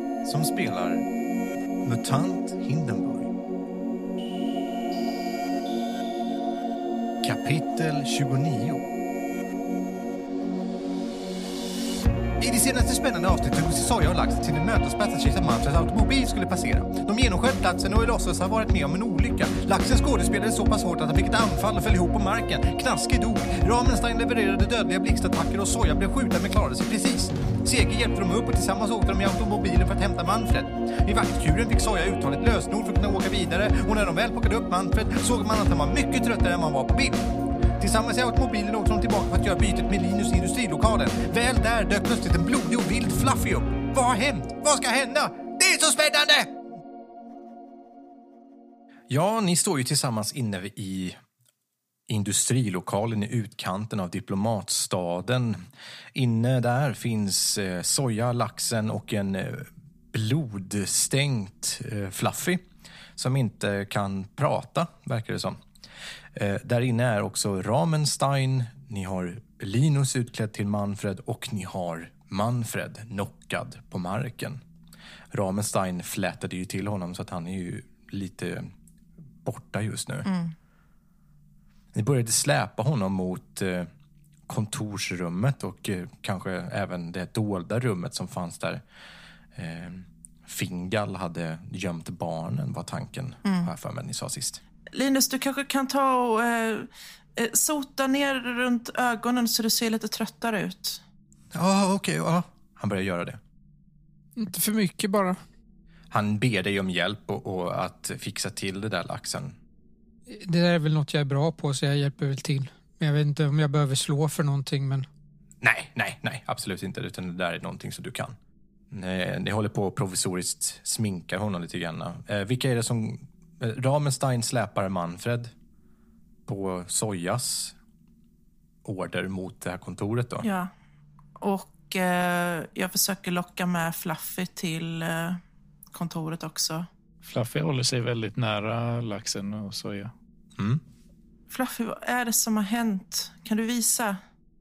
som spelar MUTANT Hindenburg. Kapitel 29. I det senaste spännande avsnittet sa jag och Lax till en mötesplats att Kejsar Manfreds automobil skulle passera. De genomsköt platsen och låtsades ha varit med om en olycka. Laxen skådespelade så pass hårt att han fick ett anfall och föll ihop på marken. Knaskig dog. Ramenstein levererade dödliga blixtattacker och Soja blev skjuten men klarade sig precis. Seger hjälpte dem upp och tillsammans åkte de i automobilen för att hämta Manfred. I vaktkuren fick Soja uttala ett lösenord för att kunna åka vidare och när de väl plockade upp Manfred såg man att han var mycket tröttare än man var på bild. Tillsammans i automobilen åkte de tillbaka för att göra bytet med Linus i industrilokalen. Väl där dök plötsligt en blodig och vild Fluffy upp. Vad har hänt? Vad ska hända? Det är så spännande! Ja, ni står ju tillsammans inne i industrilokalen i utkanten av diplomatstaden. Inne där finns eh, soja, laxen och en eh, blodstänkt eh, Fluffy som inte kan prata, verkar det som. Eh, där inne är också Ramenstein, ni har Linus utklädd till Manfred och ni har Manfred knockad på marken. Ramenstein flätade ju till honom så att han är ju lite borta just nu. Ni började släpa honom mot eh, kontorsrummet och eh, kanske även det dolda rummet som fanns där. Eh, Fingal hade gömt barnen var tanken, har jag för mig ni sa sist. Linus, du kanske kan ta och eh, eh, sota ner runt ögonen så du ser lite tröttare ut. Ja, okej, ja. Han började göra det. Inte för mycket bara. Han ber dig om hjälp och, och att fixa till det där laxen. Det där är väl något jag är bra på så jag hjälper väl till. Men jag vet inte om jag behöver slå för någonting men Nej, nej, nej, absolut inte. Utan det där är någonting som du kan. Nej, ni håller på och provisoriskt sminkar honom lite grann. Eh, vilka är det som... Eh, Ramenstein släpar Manfred på Sojas order mot det här kontoret då. Ja. Och eh, jag försöker locka med Fluffy till eh, kontoret också. Fluffy håller sig väldigt nära laxen och soja. Mm. Fluffy, vad är det som har hänt? Kan du visa?